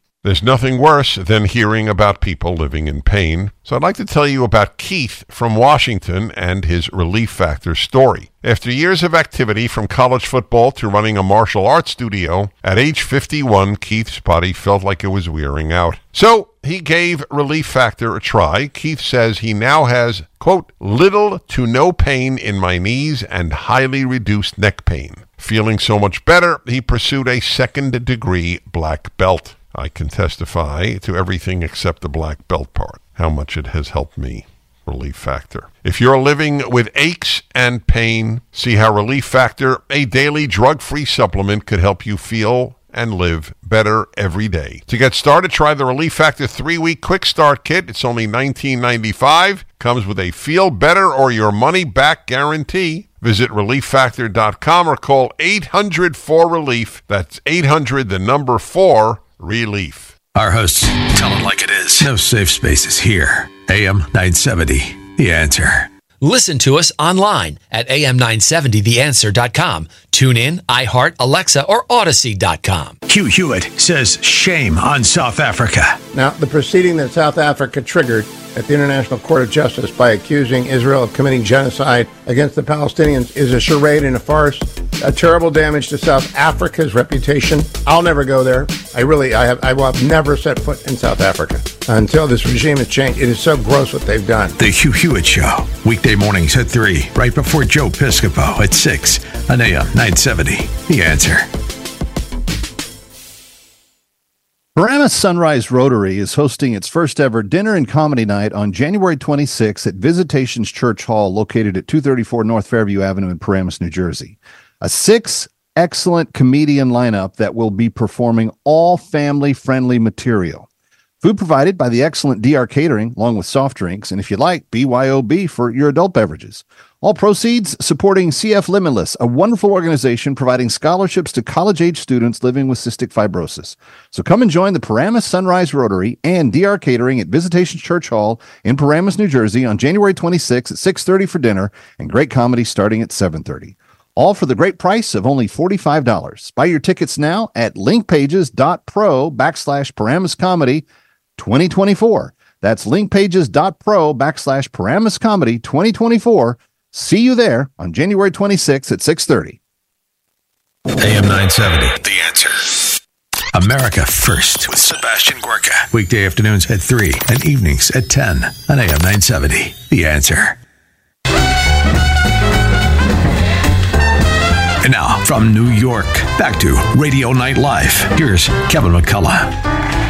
There's nothing worse than hearing about people living in pain. So I'd like to tell you about Keith from Washington and his Relief Factor story. After years of activity from college football to running a martial arts studio, at age 51, Keith's body felt like it was wearing out. So he gave Relief Factor a try. Keith says he now has, quote, little to no pain in my knees and highly reduced neck pain. Feeling so much better, he pursued a second degree black belt. I can testify to everything except the black belt part, how much it has helped me. Relief Factor. If you're living with aches and pain, see how Relief Factor, a daily drug free supplement, could help you feel and live better every day. To get started, try the Relief Factor 3-week quick start kit. It's only $19.95. Comes with a feel better or your money back guarantee. Visit relieffactor.com or call 800 4 relief. That's 800 the number 4 relief. Our hosts tell it like it is. No safe spaces here. AM 970, The Answer. Listen to us online at am970theanswer.com. Tune in, iHeart, Alexa, or Audacy.com. Hugh Hewitt says shame on South Africa. Now, the proceeding that South Africa triggered at the International Court of Justice by accusing Israel of committing genocide against the Palestinians is a charade and a farce, a terrible damage to South Africa's reputation. I'll never go there. I really, I have, I will have never set foot in South Africa until this regime has changed. It is so gross what they've done. The Hugh Hewitt Show, weekday mornings at 3, right before Joe Piscopo at 6 on AM 970. The answer. Paramus Sunrise Rotary is hosting its first ever dinner and comedy night on January 26th at Visitations Church Hall, located at 234 North Fairview Avenue in Paramus, New Jersey. A six excellent comedian lineup that will be performing all family friendly material. Food provided by the excellent DR Catering, along with soft drinks, and if you like, BYOB for your adult beverages. All proceeds supporting CF Limitless, a wonderful organization providing scholarships to college age students living with cystic fibrosis. So come and join the Paramus Sunrise Rotary and DR Catering at Visitation Church Hall in Paramus, New Jersey on January 26th at 6:30 for dinner and great comedy starting at 7:30. All for the great price of only $45. Buy your tickets now at linkpages.pro backslash Paramus Comedy 2024. That's linkpages.pro backslash Paramus Comedy 2024. See you there on January 26th at 6.30. AM 970, The Answer. America First with Sebastian Gorka. Weekday afternoons at 3 and evenings at 10 on AM 970, The Answer. And now, from New York, back to Radio Night Live. Here's Kevin McCullough.